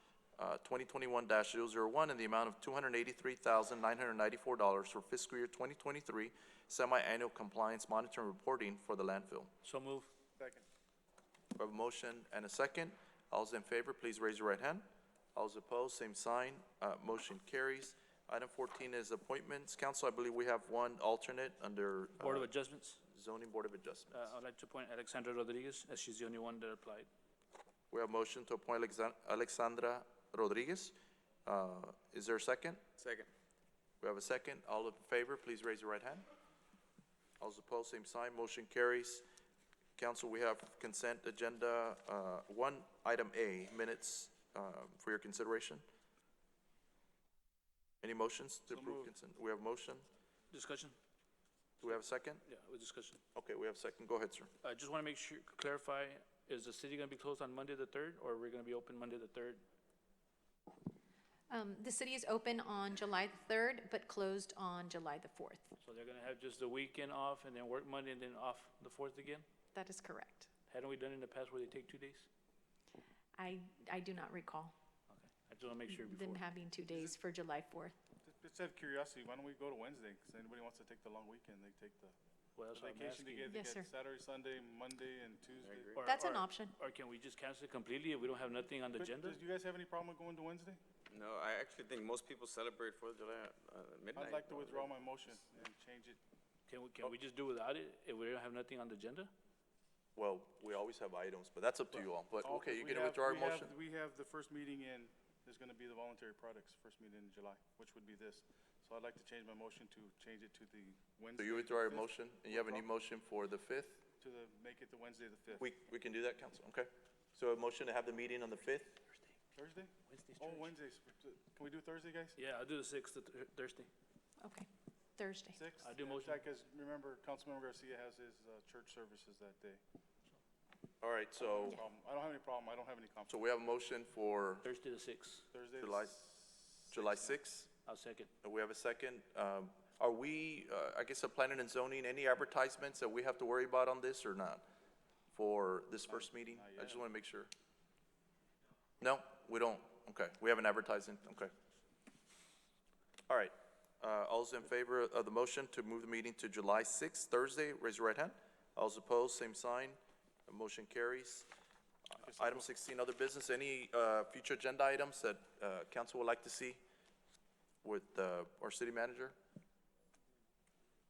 uh, 2021-001 in the amount of $283,994 for fiscal year 2023 semi-annual compliance monitoring reporting for the landfill. So move. Second. We have a motion and a second. All those in favor, please raise your right hand. All those opposed, same sign. Uh, motion carries. Item fourteen is appointments. Council, I believe we have one alternate under, Board of uh, Adjustments. zoning board of adjustments. Uh, I'd like to appoint Alexandra Rodriguez, as she's the only one that applied. We have motion to appoint Alexan- Alexandra Rodriguez. Uh, is there a second? Second. We have a second. All in favor, please raise your right hand. All those opposed, same sign. Motion carries. Council, we have consent agenda, uh, one, item A, minutes, uh, for your consideration. Any motions to approve consent? We have motion. Discussion? Do we have a second? Yeah, with discussion. Okay, we have a second. Go ahead, sir. I just want to make sure, clarify, is the city going to be closed on Monday the third, or we're going to be open Monday the third? Um, The city is open on July the 3rd, but closed on July the 4th. So they're going to have just the weekend off and then work Monday and then off the fourth again? That is correct. Hadn't we done it in the past where they take two days? I, I do not recall Okay, I just want to make sure before. them having two days for July 4th. Just- Just out of curiosity, why don't we go to Wednesday? Because anybody wants to take the long weekend, they take the Well, the that's what I'm vacation to asking. get, they Yes, get sir. Saturday, Sunday, Monday, and Tuesday. Or- That's an or- option. Or can we just cancel it completely if we don't have nothing on the But agenda? Does you guys have any problem with going to Wednesday? No, I actually think most people celebrate Fourth of July uh, midnight. I'd like to withdraw my motion and change it. Can we, can we just do without it if we don't have nothing on the agenda? Well, we always have items, but that's up to you all. But, Oh, 'cause okay, we you can have- withdraw your we have- motion. We have the first meeting in, there's gonna be the voluntary products, first meeting in July, which would be this. So I'd like to change my motion to change it to the So Wednesday. you withdraw your the motion, and you have a new motion for the fifth? fifth, To the, make it the Wednesday, the fifth. We, we can do that, council, okay? So a motion to have the meeting on the fifth? Thursday? Oh, Wednesdays. Can we do Thursday, guys? Yeah, I'll do the sixth, the thir- Thursday. Okay, Thursday. Six? I do motion. Because remember, Councilmember Garcia has his, uh, church services that day. All right, so, Problem. I don't have any problem. I don't have any conflict. so we have a motion for Thursday the sixth. Thursday. the July, s- July sixth. I'll second. We have a second. Um, Are we, uh, I guess, the planning and zoning, any advertisements that we have to worry about on this or not? For this first meeting? I just want to make sure. No, we don't. Okay, we haven't advertised it. Okay. All right. Uh, All those in favor of the motion to move the meeting to July sixth, Thursday, raise your right hand. All those opposed, same sign. The motion carries. Uh, Item sixteen, other business. Any uh, future agenda items that uh, council would like to see? with uh, our city manager?